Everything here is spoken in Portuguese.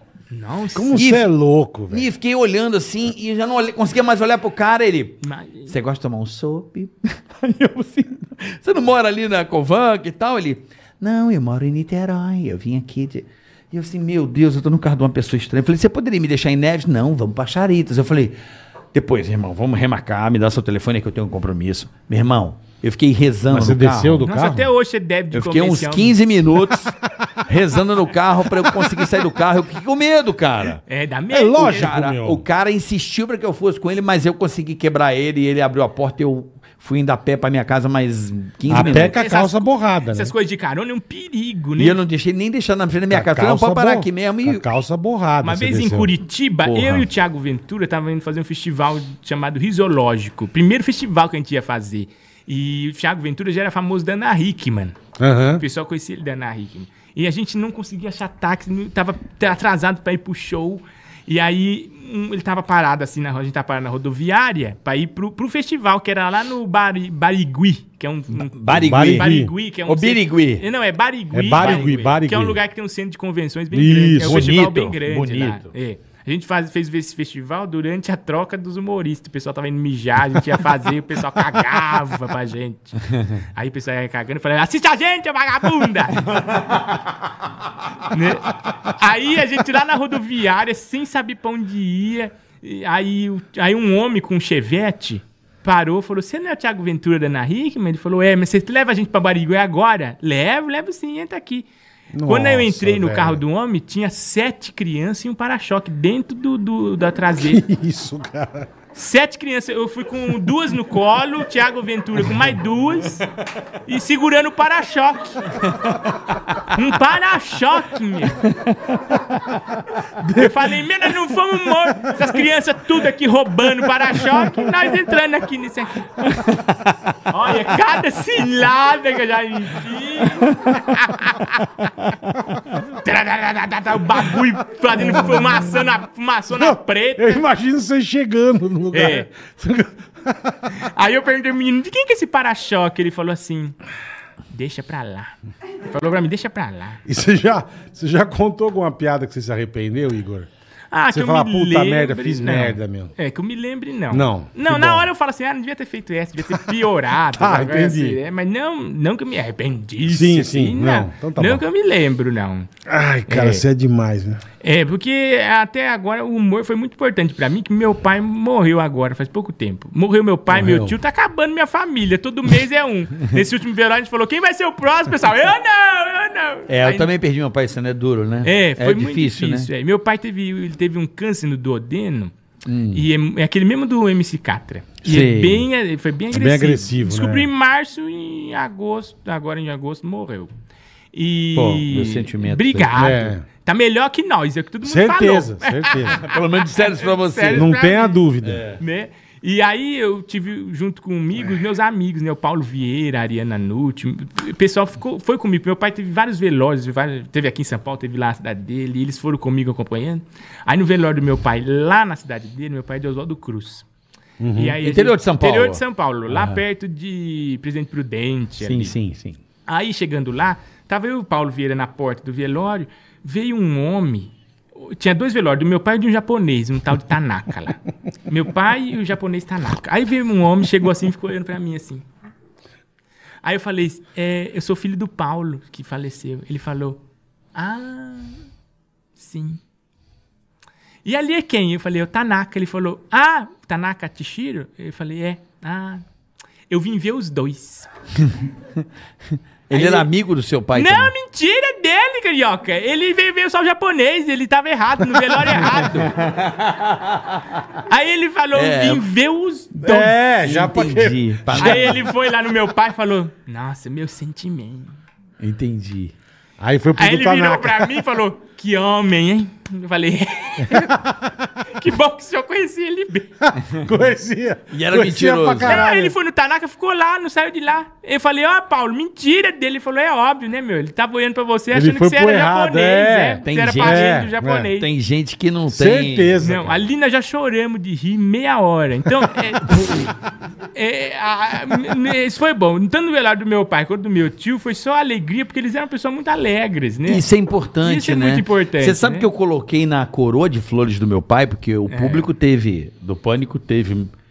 Nossa, Como E- você é louco, velho. E fiquei olhando assim e já não olhei- conseguia mais olhar pro cara. Ele, mas- você gosta de tomar um sope? Aí eu assim, você não mora ali na Covanca e tal? Ele, não, eu moro em Niterói, eu vim aqui de... E eu assim, meu Deus, eu tô no carro de uma pessoa estranha. Eu falei, você poderia me deixar em Neves? Não, vamos pra Charitas. Eu falei, depois, irmão, vamos remarcar, me dá seu telefone aí que eu tenho um compromisso. Meu irmão, eu fiquei rezando Mas você no carro. desceu do Nossa, carro? até hoje você deve de Eu fiquei comer uns esse homem. 15 minutos rezando no carro pra eu conseguir sair do carro. Eu fiquei com medo, cara. É, dá medo. É lógico, Cara, meu. o cara insistiu pra que eu fosse com ele, mas eu consegui quebrar ele e ele abriu a porta e eu fui indo a pé pra minha casa mais 15 A minutos. pé com a Essas calça co- borrada, né? Essas coisas de carona é um perigo, né? E eu não deixei nem deixar na frente da minha Com É, a casa. Falei, não, pode parar bo- aqui mesmo. com A E calça borrada. Uma você vez em desceu. Curitiba, é Porra. eu e o Thiago Ventura estavam indo fazer um festival chamado Risológico. Primeiro festival que a gente ia fazer. E o Thiago Ventura já era famoso da Ana Hickman. Aham. O pessoal conhecia ele da Ana Hickman. E a gente não conseguia achar táxi, não- tava t- atrasado pra ir pro show. E aí um, ele tava parado assim na ro- a gente tava parado na rodoviária pra ir pro, pro festival, que era lá no Bari, Barigui, que é um. um Barigui. Barigui, que é um. Ô, Birigui. centro- Não, é Barigui. É Barigui, Que é um Barigui. lugar que tem um centro de convenções bem Isso, grande. É um festival bonito, bem grande. bonito. lá. É. A gente faz- fez esse festival durante a troca dos humoristas. O pessoal tava indo mijar, a gente ia fazer, o pessoal cagava pra gente. Aí o pessoal ia cagando e falava, assiste a gente, ô vagabunda! Né? Aí a gente lá na rodoviária, sem saber pra onde ia, e aí, o- aí um homem com um chevette parou e falou, você não é o Thiago Ventura da Ana Hickman? Ele falou, é, mas você leva a gente pra Barigui agora? Levo, levo sim, entra aqui. Quando eu Nossa, entrei no velho. carro do homem, tinha sete crianças e um para-choque dentro do, do- da traseira. Isso, cara. Sete crianças. Eu fui com duas no colo, o Thiago Ventura com mais duas e segurando o para-choque. Um para-choque, meu. Eu falei, meu, nós não fomos mortos. Essas crianças tudo aqui roubando para-choque, nós entrando aqui nisso aqui. Olha, cada cilada que eu já enchi. Tradadadadada, O bagulho fazendo fumaçona, fumaçona preta. Eu imagino você chegando no lugar. É. Aí eu perguntei pro menino, de quem que é esse para-choque? Ele falou assim, deixa pra lá. Ele falou pra mim, deixa pra lá. E você já, você já contou alguma piada que você se arrependeu, Igor? Ah, Você fala, "Puta merda, fiz merda mesmo. É, que eu me lembre, não. Não, Não, que na bom. hora eu falo assim, ah, não devia ter feito essa, devia ter piorado. Tá, uma coisa entendi. né? Mas não, não que eu me arrependi. Sim, assim, sim, não. Então tá não bom. que eu me lembro, não. Ai, cara, É. você é demais, né? É, porque até agora o humor foi muito importante pra mim, que meu pai morreu agora, faz pouco tempo. Morreu meu pai, meu Morreu. tio, tá acabando minha família. Todo mês é um. Nesse último verão a gente falou, quem vai ser o próximo, pessoal? Eu não, eu não. É, eu Aí- também perdi meu pai, isso não é né? duro, né? É, foi muito difícil. é. Meu pai teve, ele teve um câncer no duodeno. E é, é aquele mesmo do MC Catra. E é Sim. bem, é, foi bem agressivo. agressivo, Descobri né? em março e em agosto. Agora em agosto morreu. E. Pô, meus sentimentos aí. Obrigado. É. Tá melhor que nós, é o que todo mundo Certeza, falou. certeza. Pelo menos disseram isso pra você. Sério. Não pra tenha mim. dúvida. né? E aí eu tive junto comigo os É. meus amigos, né? O Paulo Vieira, a Ariana Nucci. O pessoal ficou, foi comigo. Meu pai teve vários velórios, vários- teve aqui em São Paulo, teve lá na cidade dele, e eles foram comigo acompanhando. Aí no velório do meu pai, lá na cidade dele, meu pai é de Oswaldo Cruz. E aí, Uhum. Interior de São Paulo. Interior de São Paulo, lá perto de Presidente Prudente. Sim, sim, sim. Aí chegando lá, tava eu e o Paulo Vieira na porta do velório, veio um homem. Tinha dois velórios, do meu pai e de um japonês, um tal de Tanaka lá. Meu pai e o japonês Tanaka. Aí veio um homem, chegou assim e ficou olhando pra mim assim. Aí eu falei, é, eu sou filho do Paulo, que faleceu. Ele falou, ah, sim. E ali é quem? Eu falei, o Tanaka. Ele falou, ah, Tanaka Tishiro? Eu falei, é, ah. Eu vim ver os dois. Ele Aí era ele- amigo do seu pai Não, também. mentira é dele, carioca. Ele veio ver só o japonês, ele tava errado, no velório errado. Aí ele falou, É. vim ver os dois. É, já Entendi. Aí ele foi lá no meu pai e falou, nossa, meu sentimento. Entendi. Aí foi pro Aí do ele virou Tanaka. pra mim e falou, que homem, hein? Eu falei, que bom que o senhor conhecia ele bem. Conhecia. E era Conhecia mentiroso. pra Não, caralho. ele foi no Tanaka, ficou lá, não saiu de lá. Eu falei, ó, Paulo, mentira dele. Ele falou, é óbvio, né, meu? Ele tava olhando pra você Ele achando que foi você pro era errado, japonês, é. é. Tem Você era gente- parente é, do japonês. Tem gente que não tem. Certeza. Não, cara. ali nós já choramos de rir meia hora. Então, é, é, a- a- isso foi bom. Tanto do velório do meu pai quanto do meu tio, foi só alegria, porque eles eram pessoas muito alegres, né? Isso é importante, Isso é né? muito importante, Você sabe né? É. que eu coloquei na coroa de flores do meu pai, porque o público teve, do pânico teve.